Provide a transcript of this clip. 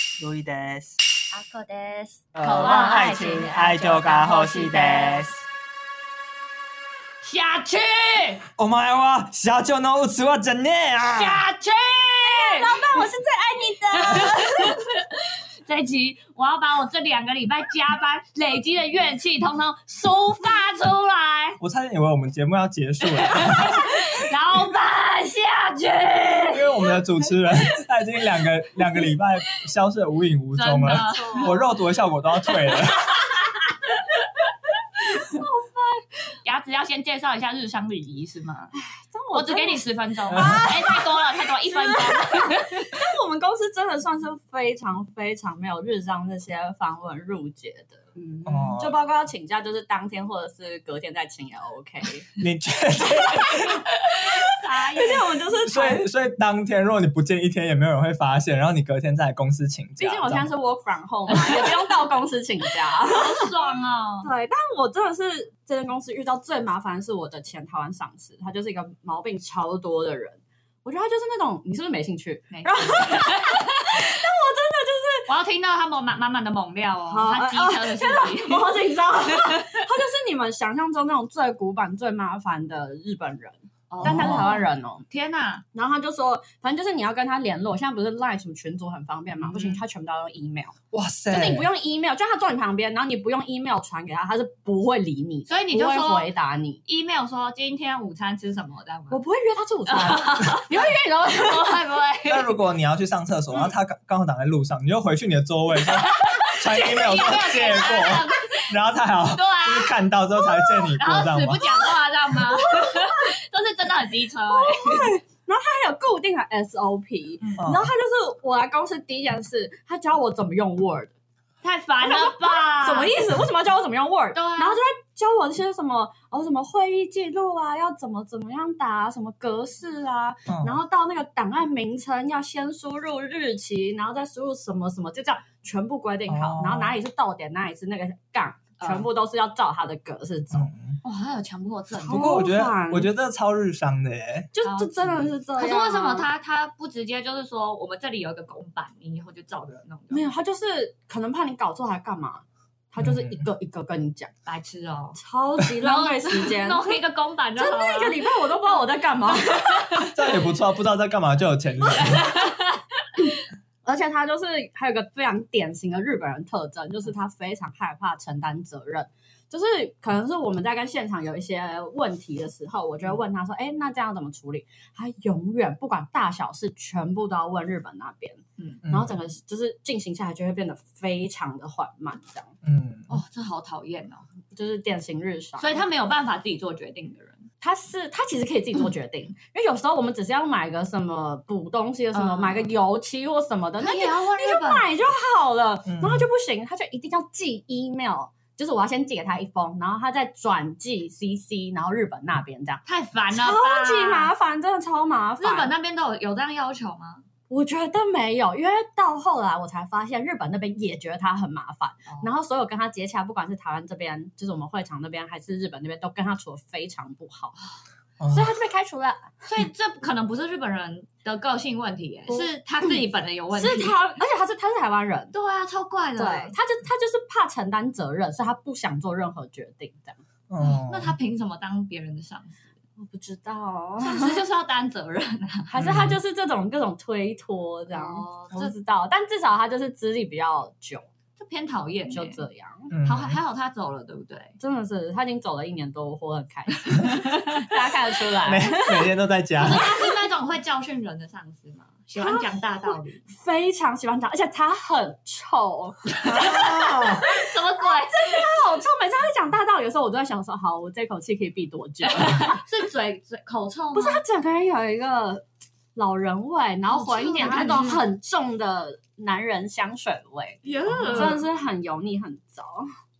路易德斯，阿克です。渴。望爱情愛情が欲しいです下去，お前は社長の器じゃねえや。下去！哎哎老板，我是最爱你的。 这一集我要把我这两个礼拜加班累积的怨气，通通抒发出来。我差点以为我们节目要结束了， 老板，下去！因为我们的主持人他已经两个 两个礼拜消失的无影无踪真的了，，我肉毒的效果都要退 了。 牙子要先介绍一下日常礼仪是吗？我 我只只给给你你，十分钟，哎，太多了，太多了，一分钟。但我们公司真的算是非常非常没有日常这些访问入节的，嗯，哦就包括要请假，就是当天或者是隔天再请也 OK。你确 定？傻毕眼竟我们就是 所以所以当天如果你不见一天，也没有人会发现，然后你隔天再来公司请毕假。竟我这现样在是 work from home 嘛，也不用到公司请假。好爽哦！对，但我真的是这间公司遇到最麻烦的是我的前台湾上司，他就是一个毛病超多的人。我觉得他就是那种，你是不是没兴趣？没事但我真的就是，我要听到他们满满满的猛料哦，好啊他机车的事 我情。好紧张。他就是你们想象中那种最古板、最麻烦的日本人，哦但他是台湾，人哦。天哪！然后他就说，反正就是你要跟他联络，现在不是 Line 什么群组很方便嘛？嗯不行，他全部都要用 email，哇塞，就是你不用 email，就他坐你旁边，然后你不用 email 传给他，他是不会理你，所以你就不会说回答你。 email 说今天午餐吃什么，这样吗我？不会约他吃午餐，啊 你会约你老板不会不 会那如果你要去上嗯厕所，然后他刚刚好挡在路上，你 就回去你的座位，说 传 email 说借过，然后他还要 对啊就是看到之后才借你过，然哦这后样死不吗？讲话，这样吗？ 这是真的很机车欸，他有固定的 SOP，、嗯然后他就是我来公司第一件事，他教我怎么用 Word，、太烦了吧？什么意思？为什么要教我怎么用 Word？、啊对啊然后就在教我一些什么哦，什么会议记录啊，要怎么怎么样打、啊，什么格式啊，嗯然后到那个档案名称要先输入日期，然后再输入什么什么，就这样全部规定好，哦然后哪里是逗点，哪里是那个杠，嗯全部都是要照他的格式走。嗯哇，他有强迫症。不过我觉得好烦，我觉得这超日商的耶。就超就真的级是这样。啊可是为什么他他不直接就是说我们这里有一个公版，你以后就照着弄就好？没有？他就是可能怕你搞错，还干嘛？他就是嗯一个一个跟你讲，白痴哦，超级浪费时间。弄一个公版就 真好啊的一个了。礼拜我都不知道我在干 嘛。这样也不错，不知道在干嘛就 有钱人。而且他就是还有一个非常典型的日本人特征，就是他非常害怕承担责任。就是可能是我们在跟现场有一些问题的时候，我就会问他说：“哎、那这样怎么处理？”他永远不管大小事，全部都要问日本那边，嗯，嗯然后整个就是进行下来就会变得非常的缓慢，这样嗯，哦，这好讨厌哦。就是典型日商。所以他没有办法自己做决定的人。他是他其实可以自己做嗯决定，因为有时候我们只是要买个什么补东西的，啊什么、嗯买个油漆或什么的，那他你也要问你就日本，买就好了。嗯然后他就不行，他就一定要寄 email，就是我要先寄给他一封，然后他再转寄 CC，然后日本那边这样，太烦了吧，超级麻烦，真的超麻烦。日本那边都有有这样要求吗？我觉得没有，因为到后来我才发现日本那边也觉得他很麻烦，哦然后所有跟他接洽，不管是台湾这边，就是我们会场那边，还是日本那边，都跟他处的非常不好，哦所以他就被开除了。所以这可能不是日本人的个性问题耶，不是他自己本人有问题。是他，而且他是他是台湾人，对啊，超怪对，的。他就他就是怕承担责任，所以他不想做任何决定，这样。哦那他凭什么当别人的上司？我不知道，上司就是要担 责任啊。还是他就是这种各种推脱这样，哦我不知道。但至少他就是资历比较久，这偏讨厌耶。就这样。嗯好，还好他走了，对不对？真的是，他已经走了一年多，我活得很开心， 大家看得出每 来，每天都在家啊可是，他是那种会教训人的上司吗？喜欢讲大道理，非常喜欢他，而且他很臭，哦什么鬼？他好臭。每次他在讲大道理的时候，我都在想说，好，我这口气可以避多久？是嘴嘴口臭吗？不是，他整个人有一个老人味，然后混一点好臭啊那种很重的男人香水味，耶，真的是很油腻很糟。